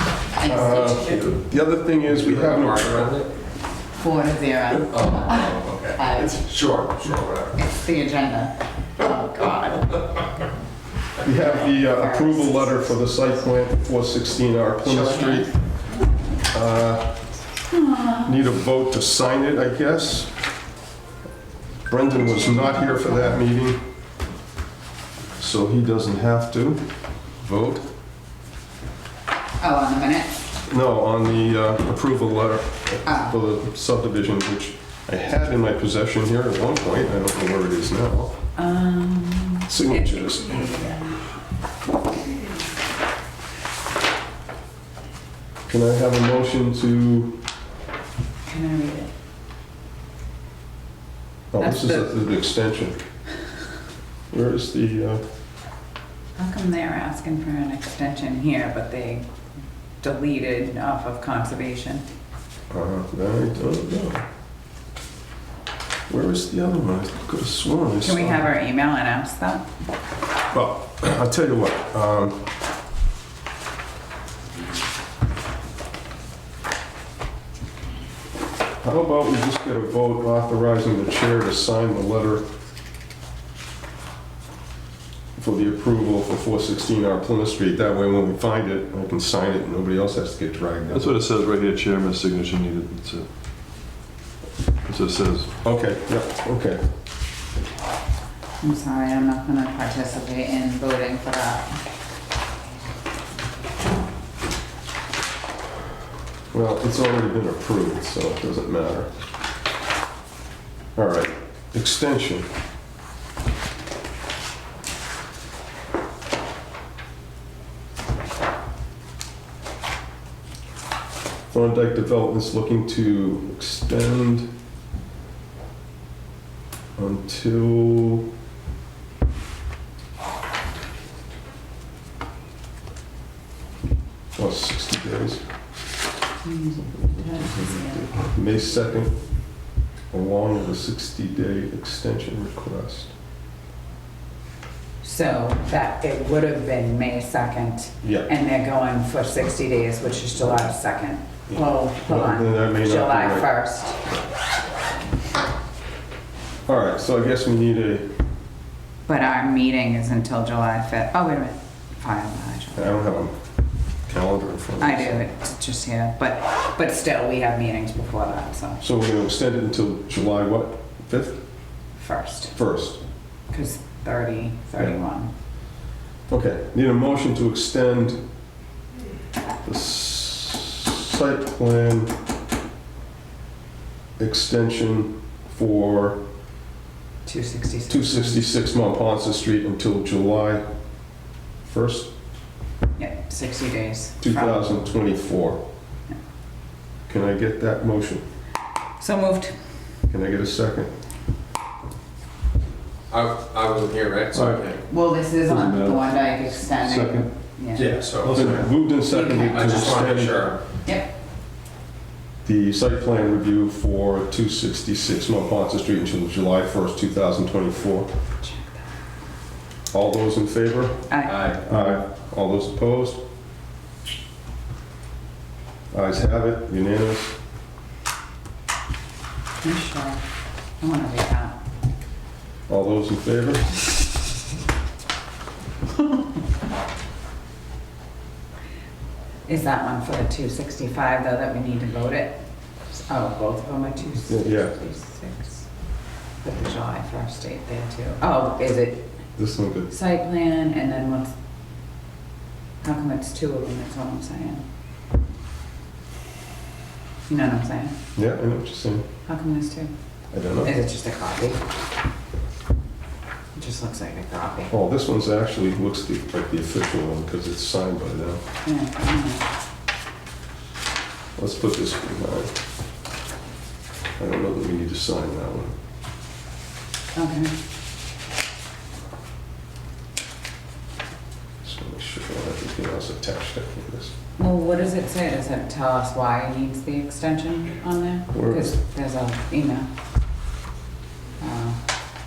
Uh, The other thing is, we have no, Four to zero. Oh, okay. Uh, It's, sure, sure, whatever. It's the agenda. Oh, God. we have the uh, approval letter for the site plan for 416 R Plymouth Sure. Street. Uh, Need a vote to sign it, I guess. Brendan was not here for that meeting, so he doesn't have to vote. Oh, on the minute? No, on the uh, approval letter for the subdivision, which I had in my possession here at one point, I don't know where it is now. Um, Signatures. Can I have a motion to, can I read it? oh, this is That's the extension. Where is the, uh, How come they're asking for an extension here, but they deleted off of conservation? uh, I don't know. Where is the other one? I could have sworn I saw. Can we have our email and ask that? Well, I'll tell you what. um, How about we just get a vote authorizing the chair to sign the letter for the approval for 416 R Plymouth Street? That way, when we find it, I can sign it, and nobody else has to get dragged That's up. what it says right here, chairman's signature needed, that's it. That's what it says. Okay, yeah, okay. I'm sorry, I'm not gonna participate in voting for that. Well, it's already been approved, so it doesn't matter. All right, extension. Thorndike Development's looking to extend until... Oh, 60 days. May 2nd, along with a 60-day extension request. So that it would have been May 2nd, Yeah. and they're going for 60 days, which is July 2nd. Yeah. Well, hold Well, on, then that may not be July right. 1st, All right, so I guess we need a, but our meeting is until July 5th. Oh, wait a minute, file I module. don't have a calendar in front of me. I do, it's just here, but, but still, we have meetings before that, so So we're going to extend it until July what, 5th? first, 1st. because 30, 31. Okay, need a motion to extend the s- site plan extension for 266. 266 Mont Ponce Street until July 1st? Yeah, 60 days. from- 2024. Can I get that motion? So moved. Can I get a second? I, I wasn't here, right? So, Alright. okay. Well, this is on Doesn't matter. Thorndike extending. Yeah. Yeah, so, Been Moved and seconded I to just wanted to make extend sure. Yep, the site plan review for 266 Mont Ponce Street until July 1st, 2024. All those in favor? aye. Aye. Aye. All those opposed? Ayes have it, unanimous. You sure? I want to read that. All those in favor? Is that one for the 265, though, that we need to vote it? Oh, both of them are 266. Put the July 1st date there, too. Oh, is it This one good. site plan and then what's, how come it's two of them, that's all I'm saying? You know what I'm saying? Yeah, I know what you're saying. How come there's two? I don't know. Is it just a copy? It just looks like a copy. Oh, this one's actually, looks the- like the official one because it's signed by them. Yeah, I Let's put this behind. I don't know that we need to sign that one. don't know. Okay. Just want to make sure I don't have anything else attached to this. Well, what does it say? Does it tell us why it needs the extension on there? Where- Because there's a email. Uh,